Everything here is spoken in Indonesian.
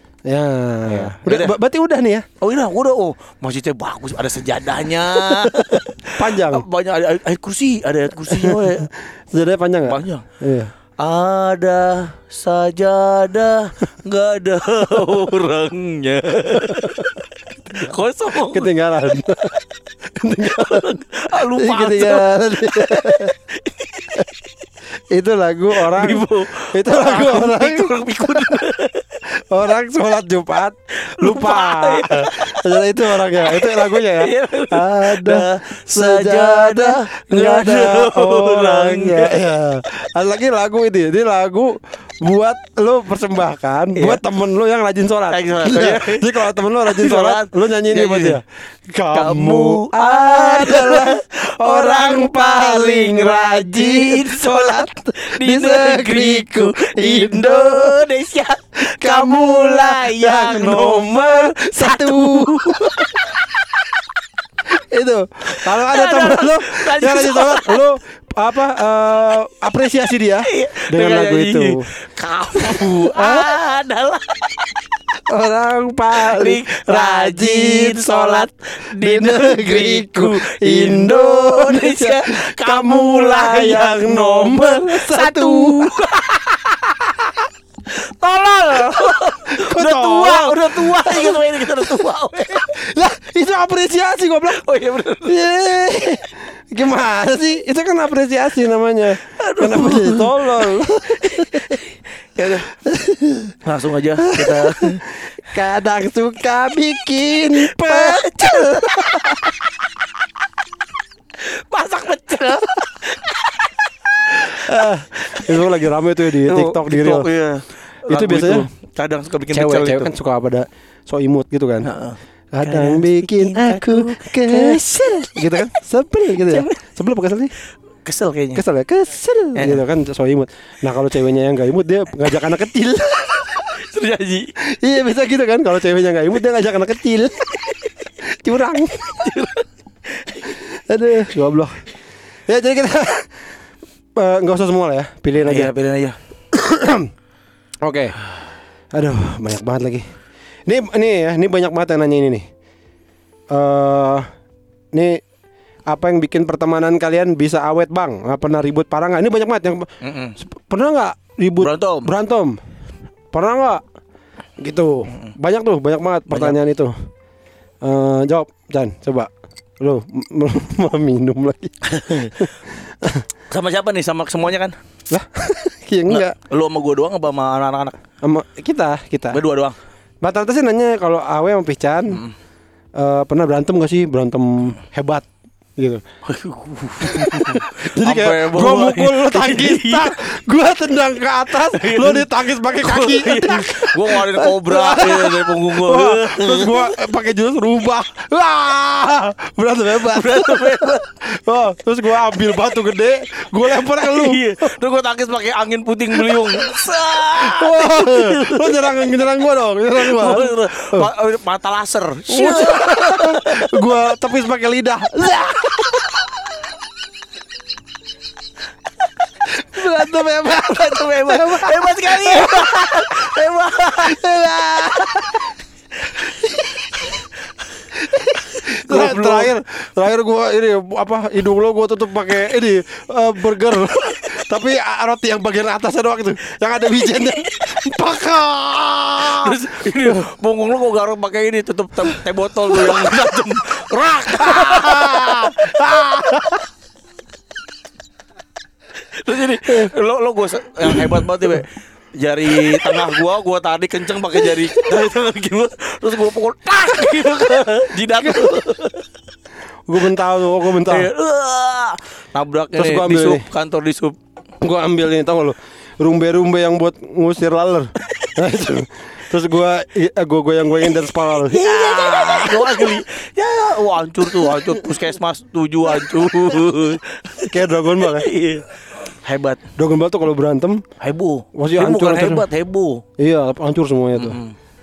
Ya. Iya. Udah, Udah. ba- berarti udah nih ya. Oh iya, udah oh masjidnya bagus, ada sejadahnya. Panjang. Banyak ada ayat kursi, ada ayat kursinya we. Sejadahnya panjang nggak? Banyak. Iya. Ada sajadah, nggak ada orangnya. Kosong. Ketinggalan. Ah, lupa. Ketinggalan. Itu lagu orang Bibo. itu lagu orang pikun. orang sholat Jumat lupa. Lupa. Ternyata itu orangnya, itu lagunya ya. Iya. Ada sajadah nggak ada orangnya. Ya. Ada lagi lagu ini, ini lagu buat lu persembahkan Iya. buat temen lu yang rajin sholat. Iya. Jadi kalau temen lu rajin sholat, lu nyanyi ini buat dia. Kamu Kamu adalah orang paling rajin sholat di negeriku Indonesia. Kamulah yang nomor satu. itu. Kalau ada temen lu yang rajin sholat lu apa eh, apresiasi dia dengan lagu nyanyi, itu. Kamu adalah orang paling rajin sholat di negeriku Indonesia kamulah yang nomor satu Tolol. udah tua, udah tua gitu ini kita udah tua. lah itu apresiasi goblok Oh iya benar. Gimana sih? Itu kan apresiasi namanya. Kenapa jadi tolol? Ya. Langsung aja kita Kadang suka bikin pecel. masak pecel. itu lagi rame tuh di TikTok di Reel. Iya. Itu biasanya kadang suka bikin Cewek, pecel cewek itu. kan suka pada so imut gitu kan. Heeh. Kadang bikin aku kesel gitu kan. Sebel gitu ya. Sebel apa kesel sih? Kesel kayaknya. Kesel ya, kesel Eh. gitu kan so imut. Nah, kalau ceweknya yang gak imut dia ngajak anak kecil. Terjadi. iya, bisa gitu kan. Kalau ceweknya gak imut dia ngajak anak kecil. Curang. Aduh, goblok. Ya, jadi kita eh, nggak usah semua lah ya. Pilihin aja. Iya, pilihin aja. Oke. Aduh, banyak banget lagi. Ini ini ya, ini banyak banget yang nanya ini nih. Eh, ini apa yang bikin pertemanan kalian bisa awet bang? Nggak pernah ribut parah nggak? Ini banyak banget yang Mm-mm. pernah nggak ribut Berantem. berantem? Pernah nggak? Gitu. Banyak tuh, banyak banget pertanyaan itu. Eh, jawab, Chan, coba. M- mau minum lagi? Sama siapa nih? Sama semuanya kan? lah, ya enggak. Lu sama gua doang apa sama anak-anak? Sama kita, kita. Berdua doang. Rata-rata sih nanya kalau Awe sama Pican eh, pernah berantem gak sih? Berantem hebat gitu. Jadi kayak gua mukul lu tangkis, Iya. tak, gua tendang ke atas, lu ditangkis pakai kaki. tak. gua ngeluarin kobra ya, dari punggung gua. Wah, terus gua pakai jurus rubah. Wah, berantem hebat. Berantem hebat. Wah, terus gua ambil batu gede, gua lempar ke lu. Iya. Terus gua tangkis pakai angin puting beliung. Wah, lu nyerang nyerang gua dong, nyerang gua. Ma- Mata laser. gua tepis pakai lidah. Berantem hebat. Berantem hebat. Hebat sekali. Hebat. Goblok. Terakhir terakhir gua ini apa hidung lo gua tutup pakai ini eh, burger tapi roti yang bagian atasnya doang itu yang ada wijennya pakar Terus ini punggung lu gua garuk pakai ini tutup teh, teh botol tuh yang tajam. Rak. Terus ini lo lo gua se- yang hebat banget ya, Be. Jari tengah gua gua tadi kenceng pakai jari jari tengah gua terus gua pukul tak gitu ke jidat lu. gua bentar tuh gua bentar Iya, "Uah." Nabrak Terus ini gua di ambil sub nih. kantor di sub. gua ambil ini tau gak lo rumbe-rumbe yang buat ngusir laler Nah, terus gua eh, gua goyang goyangin dari kepala lo Gua geli. Ya, wah hancur tuh, hancur puskesmas tujuh hancur. kayak Dragon Ball ya Iya. Hebat. Dragon Ball tuh kalau berantem Heboh. Masih Ini hancur, bukan hancur. hebat, heboh. iya hancur semuanya tuh